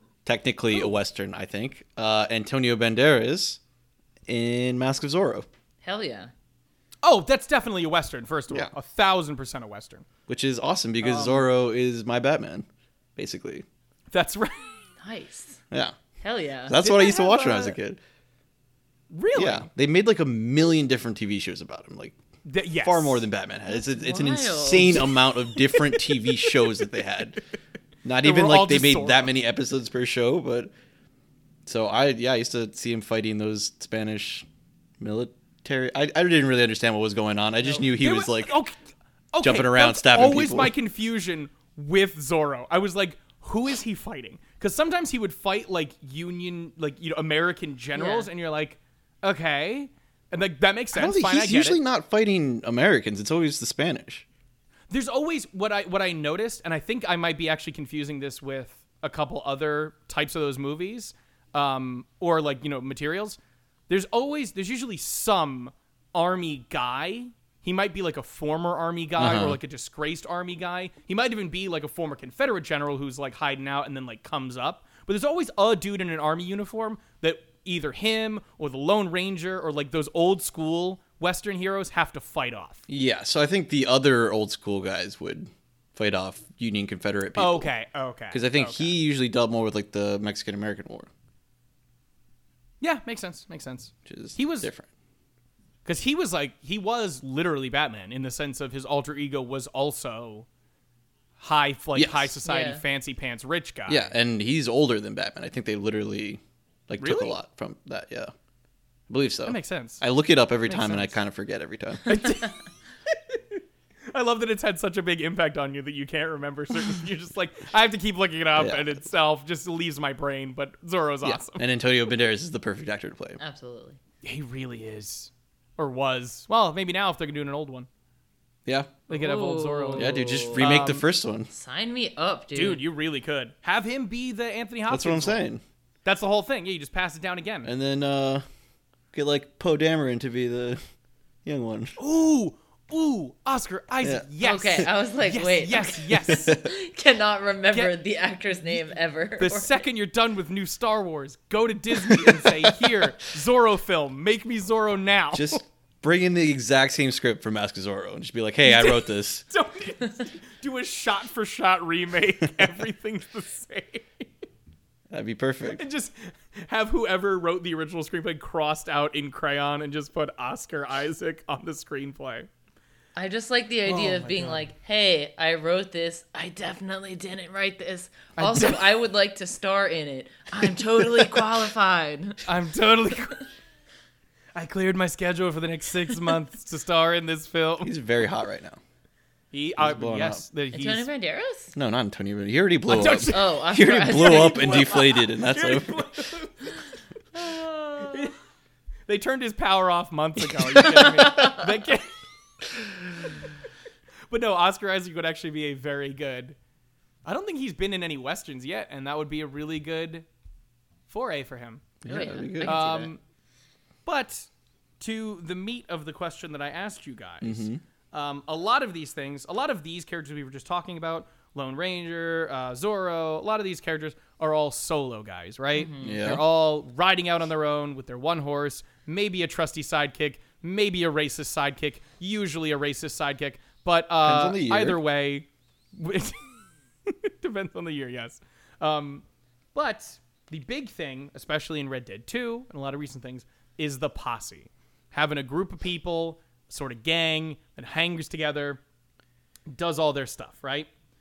Technically a western, I think. Uh, Antonio Banderas in Mask of Zorro, Hell yeah. oh, that's definitely a western. First of all, Yeah. a thousand percent a western. which is awesome because Oh. Zorro is my Batman, basically. That's right. Nice. Yeah, Hell yeah. that's Did what I they used to have, watch when I was uh, a kid. Really? Yeah, they made like a million different TV shows about him, like Th- yes. far more than Batman had. It's a, it's an Wild. insane amount of different TV shows that they had. Not They even were all like they just made Zorro. that many episodes per show, but so I yeah I used to see him fighting those Spanish military. I, I didn't really understand what was going on. I just knew he There was like okay, okay, jumping around, that's stabbing Always people. my confusion with Zorro. I was like, who is he fighting? Because sometimes he would fight like Union, like you know, American generals, Yeah. and you're like, okay, and like that makes I don't sense. think Fine, I he's get usually it. not fighting Americans. It's always the Spanish. There's always what I what I noticed, and I think I might be actually confusing this with a couple other types of those movies, um, or like you know materials. There's always there's usually some army guy. He might be like a former army guy Uh-huh. or like a disgraced army guy. He might even be like a former Confederate general who's like hiding out and then like comes up. But there's always a dude in an army uniform that either him or the Lone Ranger or like those old school Western heroes have to fight off. Yeah, so I think the other old school guys would fight off Union Confederate people. Okay, okay. Because I think okay. he usually dealt more with like the Mexican American War, Yeah, makes sense. Makes sense. which is He was- different. Because he was like he was literally Batman in the sense of his alter ego was also high like Yes. high society Yeah. fancy pants rich guy. Yeah, and he's older than Batman. I think they literally like took a Really? lot from that. Yeah, I believe so. That makes sense. I look it up every time and I sense. kind of forget every time. I love that it's had such a big impact on you that you can't remember certain you're just like I have to keep looking it up Yeah. and itself just leaves my brain, but Zorro's Yeah. awesome. And Antonio Banderas is the perfect actor to play. him. Absolutely. He really is. Or was. Well, maybe now if they're doing an old one. Yeah, They could have old Zorro. in it. yeah, dude, just remake the Um, first one. Sign me up, dude. Dude, you really could. Have him be the Anthony Hopkins. That's what I'm role. saying. That's the whole thing. Yeah, you just pass it down again. And then uh get like Poe Dameron to be the young one. Ooh, ooh, Oscar Isaac. Yeah. Yes. Okay, I was like, yes, wait. Yes, yes. Cannot remember Get- the actor's name ever. the second you're done with new Star Wars, go to Disney and say, "Here, Zorro film. Make me Zorro now." Just bring in the exact same script from Mask of Zorro and just be like, "Hey, I wrote this." Don't- do a shot for shot remake. Everything's the same. That'd be perfect. And just have whoever wrote the original screenplay crossed out in crayon and just put Oscar Isaac on the screenplay. I just like the idea Oh of my being God. like, hey, I wrote this. I definitely didn't write this. Also, de- I would like to star in it. I'm totally qualified. I'm totally. I cleared my schedule for the next six months to star in this film. He's very hot right now. He, uh, blown yes, the- Antonio he's Banderas? No, not Antonio. Banderas. He already blew up. Antonio- Oh, I'm He already sorry. blew up and deflated, and that's over. They turned his power off months ago. Are you kidding me? They can't- but no, Oscar Isaac would actually be a very good. I don't think he's been in any westerns yet, and that would be a really good foray for him. Oh, yeah. that'd be good. I can see that. Um, but to the meat of the question that I asked you guys, um, a lot of these things, a lot of these characters we were just talking about, Lone Ranger, uh, Zorro, a lot of these characters are all solo guys, right? Yeah. They're all riding out on their own with their one horse, maybe a trusty sidekick, maybe a racist sidekick, usually a racist sidekick. But uh, on the year. either way, it depends on the year, yes. Um, but the big thing, especially in Red Dead 2 and a lot of recent things, is the posse. Having a group of people, sort of gang, that hangs together, does all their stuff, right?